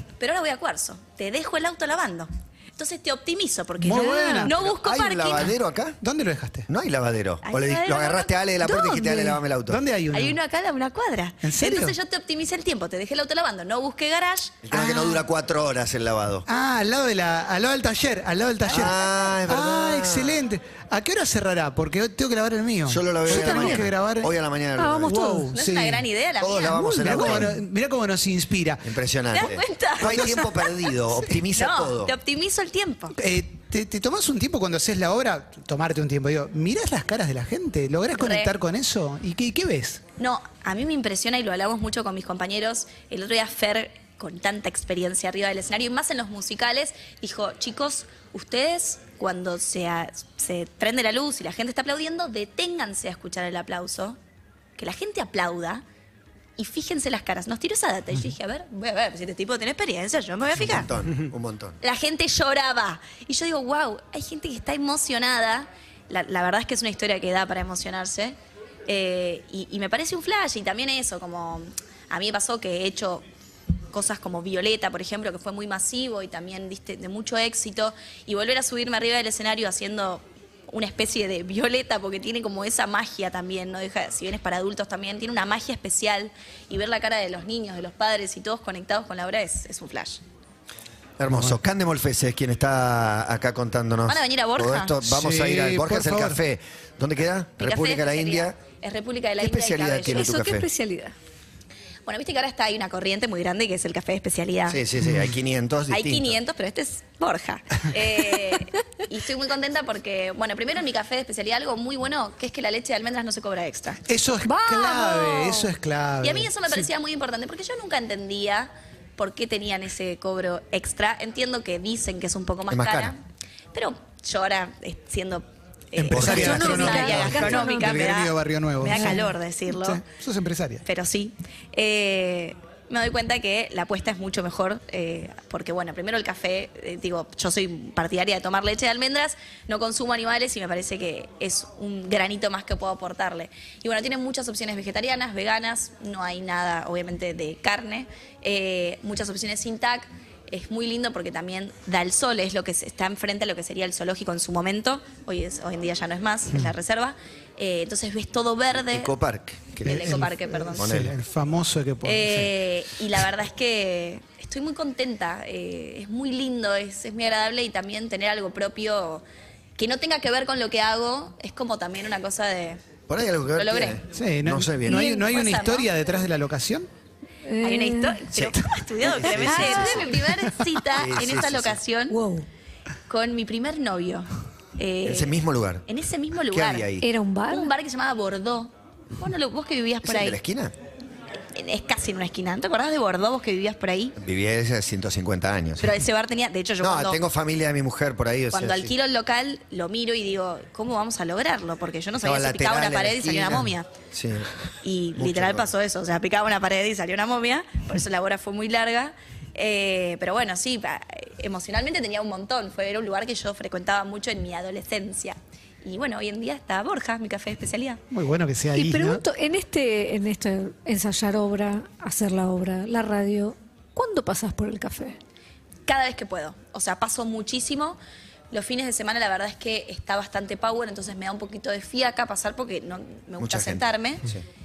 Pero ahora voy a Cuarzo. Te dejo el auto lavando. Entonces te optimizo porque Muy no- buena. no busco ¿Hay parking. un lavadero acá? ¿Dónde lo dejaste? No hay lavadero. Hay o le di- lavadero lo agarraste a Ale de la puerta y dijiste, Ale, ¿Dónde? lavame el auto. ¿Dónde hay uno? Hay uno acá a una cuadra. ¿En serio? Entonces yo te optimicé el tiempo, te dejé el auto lavando, no busqué garage. El tema es Ah. que no dura cuatro horas el lavado. Ah, al lado, de la, al lado del taller, al lado del taller. Ah, es verdad. Ah, excelente. ¿A qué hora cerrará? Porque hoy tengo que grabar el mío. Yo lo lavé hoy a la tengo que mañana. grabar. Hoy a la mañana. Ah, lo lavé. vamos Wow, todos. No es sí. una gran idea la Todos mía. lavamos el Mirá auto. cómo, no- mirá cómo nos inspira. Impresionante. ¿Te das cuenta? No hay tiempo perdido, optimiza no, todo. te optimizo el tiempo. Eh, ¿te, te tomás un tiempo cuando haces la obra? Tomarte un tiempo. Digo, ¿mirás las caras de la gente? ¿Lográs Re. conectar con eso? ¿Y qué, qué ves? No, a mí me impresiona y lo hablamos mucho con mis compañeros. El otro día Fer, con tanta experiencia arriba del escenario y más en los musicales, dijo, chicos, ustedes cuando se, a- se prende la luz y la gente está aplaudiendo, deténganse a escuchar el aplauso, que la gente aplauda y fíjense las caras. Nos tiró esa data y yo dije, a ver, voy a ver, si este tipo tiene experiencia, yo me voy a Un fijar. montón, un montón. La gente lloraba. Y yo digo, wow, hay gente que está emocionada. La, la verdad es que es una historia que da para emocionarse. Eh, y, y me parece un flash. Y también eso, como a mí me pasó que he hecho cosas como Violeta, por ejemplo, que fue muy masivo y también diste de mucho éxito. Y volver a subirme arriba del escenario haciendo una especie de Violeta, porque tiene como esa magia también, no deja, si bien es para adultos también, tiene una magia especial. Y ver la cara de los niños, de los padres y todos conectados con la obra es- es un flash. Hermoso. Cande Molfese es quien está acá contándonos. ¿Van a venir a Borja? Todo esto. Vamos a ir Sí, al Borja por es el favor. café. ¿Dónde queda? Mi café República de la es India. especialidad. Es República de la ¿Qué India. y especialidad cabello. tiene tu Eso, qué café? especialidad. Bueno, viste que ahora está, hay una corriente muy grande que es el café de especialidad. Sí, sí, sí. Hay 500 Mm. Hay distintos. 500, pero este es Borja. Eh, y estoy muy contenta porque, bueno, primero en mi café de especialidad algo muy bueno, que es que la leche de almendras no se cobra extra. Eso es ¡Vamos! clave, eso es clave. Y a mí eso me Sí. parecía muy importante porque yo nunca entendía por qué tenían ese cobro extra. Entiendo que dicen que es un poco más, Es más cara, cara. pero yo ahora eh, siendo eh, Empresaria gastronómica, gastronómica. gastronómica, Del me da- gremio Barrio Nuevo. me da Sí. calor decirlo. Sí, Sos empresaria. pero sí. Eh, me doy cuenta que la apuesta es mucho mejor, eh, porque bueno, primero el café, eh, digo, yo soy partidaria de tomar leche de almendras, no consumo animales y me parece que es un granito más que puedo aportarle. Y bueno, tiene muchas opciones vegetarianas, veganas, no hay nada obviamente de carne, eh, muchas opciones sin TAC, es muy lindo porque también da el sol, es lo que se- está enfrente a lo que sería el zoológico en su momento, hoy, es, hoy en día ya no es más, es la reserva, Eh, entonces ves todo verde. Ecopark. que El le- ecoparque, perdón. Sí, el famoso que pone. Eh, Y la verdad es que estoy muy contenta. eh, es muy lindo, es, es muy agradable y también tener algo propio que no tenga que ver con lo que hago es como también una cosa de. Por ahí algo que ver Lo logré. tiene. sí. Sí, no, no sé bien. ¿No hay, no hay una Pasa, ¿no? historia detrás de la locación? Hay una Eh, historia. Sí. Pero ¿cómo ha estudiado Sí, sí, Clemente? sí, sí, Tuve mi primera cita Sí, sí, en esa sí, sí. locación Wow. con mi primer novio. Eh, En ese mismo lugar. En ese mismo ¿Qué lugar. había ahí? ¿Era un bar? Un bar que se llamaba Bordeaux. Vos, no lo- vos que vivías ¿Es por el ahí. de la esquina? Es casi en una esquina. ¿No te acordás de Bordeaux vos que vivías por ahí? Vivía hace 150 años. Pero ese bar tenía. De hecho, yo no, cuando- tengo familia de mi mujer por ahí. o sea, Cuando sí. alquilo el local, lo miro y digo, ¿cómo vamos a lograrlo? Porque yo no sabía Estaba si picaba lateral una en la pared y salió una esquina. momia. Sí. Y Mucho literal dolor. pasó eso, o sea, picaba una pared y salió una momia, por eso la hora fue muy larga. Eh, pero bueno, sí, pa- emocionalmente tenía un montón, fue era un lugar que yo frecuentaba mucho en mi adolescencia. Y bueno, hoy en día está Borja, mi café de especialidad. Muy bueno que sea ahí. y ¿no? pregunto, en este, en este ensayar obra, hacer la obra, la radio, ¿cuándo pasás por el café? cada vez que puedo. O sea, paso muchísimo. Los fines de semana la verdad es que está bastante power, entonces me da un poquito de fiaca pasar porque no me gusta Mucha gente. sentarme. Sí.